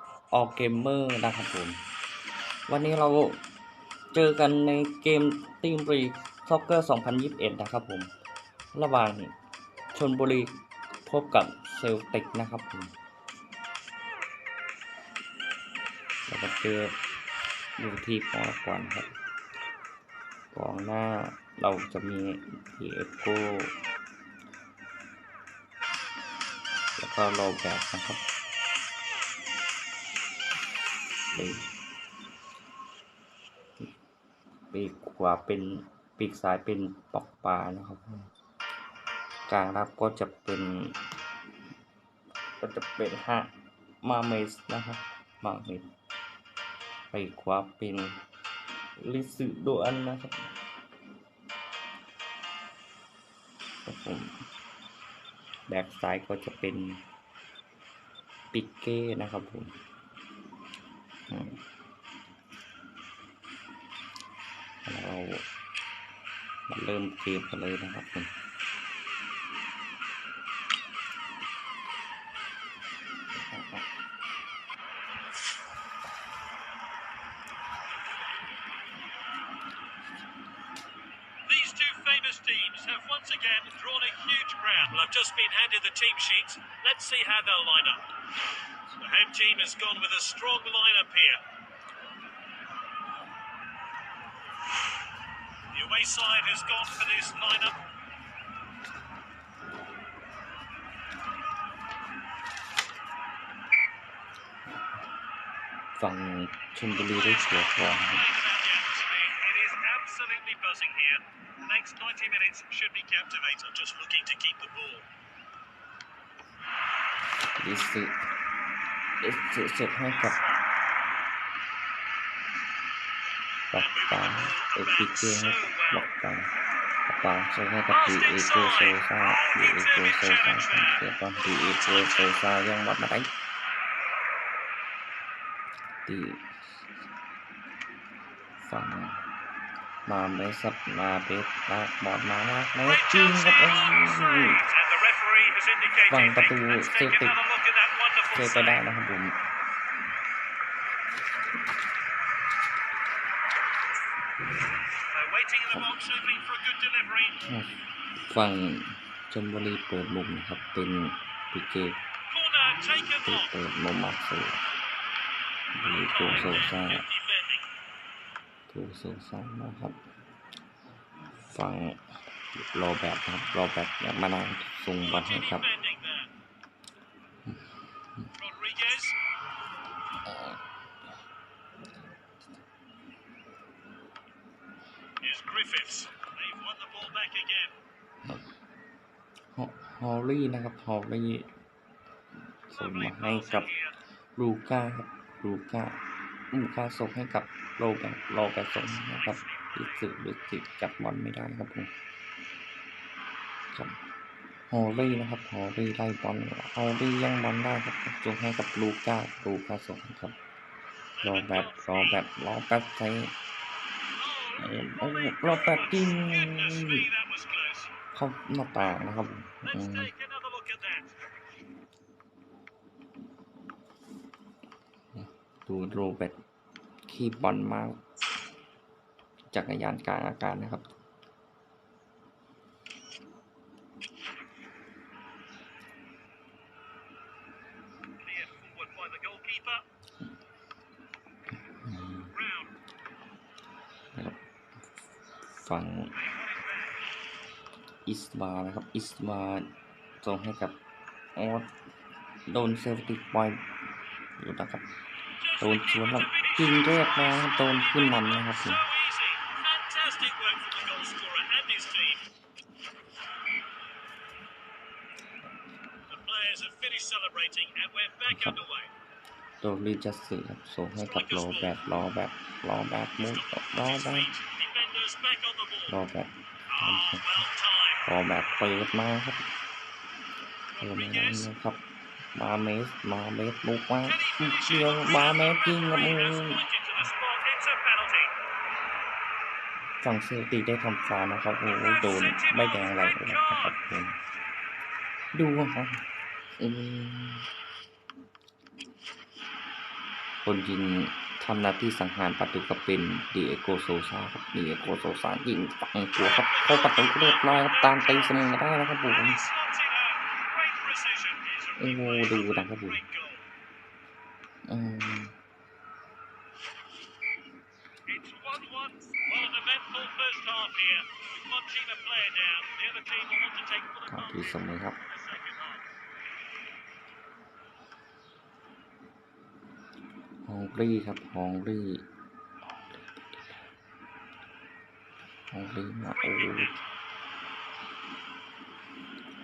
ออเกมเมอร์นะครับผม วันนี้เราเจอกันในเกมทีมรีซ็อกเกอร์ 2021 นะครับผม ระหว่างชนบุรีพบกับเซลติกนะครับผมเราก็เจออยู่ที่กองก่อนครับกองหน้าเราจะมีทีเอฟโก แล้ว ก็โรแบกนะครับปีกปีกขวาเป็นปีกซ้ายเป็นปอกปลานะครับกลางรับก็จะเป็น ก็จะเป็นฮะมาเมสนะครับมาเมสปีกขวาเป็นลิสึโดอันนะครับครับผม แบ็กซ้ายก็จะเป็นปิกเก้นะครับผมเรามาเริ่มเกมกันเลยนะครับผม These two famous teams have once again drawn a huge crowd. Well, I've just been handed the team sheets. Let's see how they'll line up. The home team has gone with a strong lineup here. The away side has gone for this lineup. ฝั่งชลบุรีได้เสียก่อนครับ Think about the atmosphere. It is absolutely buzzing here. The next 90 minutes should be captivating. Just looking to keep the ball. ลิสึลิสึเสร็จให้กับปักปาเอปิเกให้กับปักปาปักปาเสร็จให้กับดีเอโกโซซาดีเอโกโซซาเสียวก่อนดีเอโกโซซายังวัดมาได้ดีฝั่ง มาไม่สับมาเปิดมาหมดมาแล้วไม่จริงครับฝั่งประตูเซติกเซไปได้นะครับผมฝั่งชมบุรีเปิดมุมนะครับเป็นปิเกตเปิดมุมมาสู่มีโกโซซา Good defending. โกโซซ่านะครับฝั่งโรแบตนะครับโรแบตเนี่ยมานาส่งบอล Good ให้กับ defending there. Rodriguez. Here's Griffiths. They've won the ball back again. ฮอฮอลลี่นะครับฮอลลี่ส่ง Lovely มาให้ pass กับ in here. ลูก้าครับลูก้า ลูก้าส่งให้กับโรแบตโรแบตส่งนะครับดิสึดิสึจับบอลไม่ได้ครับผมครับฮอลลี่นะครับฮอลลี่ไล่บอลฮอลลี่ยังบอลได้ครับส่งให้กับลูก้าลูก้าส่งครับโรแบตโรแบตโรแบตใช้ Oh, โอ้โรแบตยิงเข้าหน้าต่างนะครับอืม ดูโรเบิร์ตขี่บอลมาจักรยานกลางอากาศนะครับ Cleared forward by the goalkeeper. อืม Brown. นะครับฝั่งอิสมานะครับ อิสมาส่งให้กับออสโดนเซลติกบอยอยู่นะครับ โดน the สวน keeper แล้ว to finish ยิง it. เรียบร้อยครับโดนขึ้นนำนะครับผม So easy. Fantastic work from the goal scorer and his team. The players have finished celebrating and we're back ครับ underway. โดนรีจัสสึครับส่งให้กับโรแบตรอแบตรอแบตมุ He's ด got รอ his แบต feet. Defenders back on the รอ ball. แบต Oh, well timed. รอแบตเปิดมาครับเปิดมาแล้วนะครับ มาเมสมาเมสบุกมา Can he finish เดียว it? มาเมสยิงครับ Referee มื has อ pointed to the spot. It's a penalty. ฝั่งเซลติได้ทำฟาวนะครับโอ้โหโดนไม่แดงอะไรนะครับผมดูครับอืมคนยิงทำหน้าที่สังหารประตูก็เป็นดีเอโกโซซาครับดีเอโกโซซายิงฝังหัวครับเข้าประตูเรียบร้อยครับตามตีเสมอได้แล้วครับผม precision. He's a โอ้โห really ดูนะครับผม great goal. อืม It's 1-1. Well, an eventful first half here. With one team a player down, the other team will want to take full ครับ advantage ที่เสมอครับ in the second half. ฮองรี่ครับฮองรี่ฮองรี่มาโอ้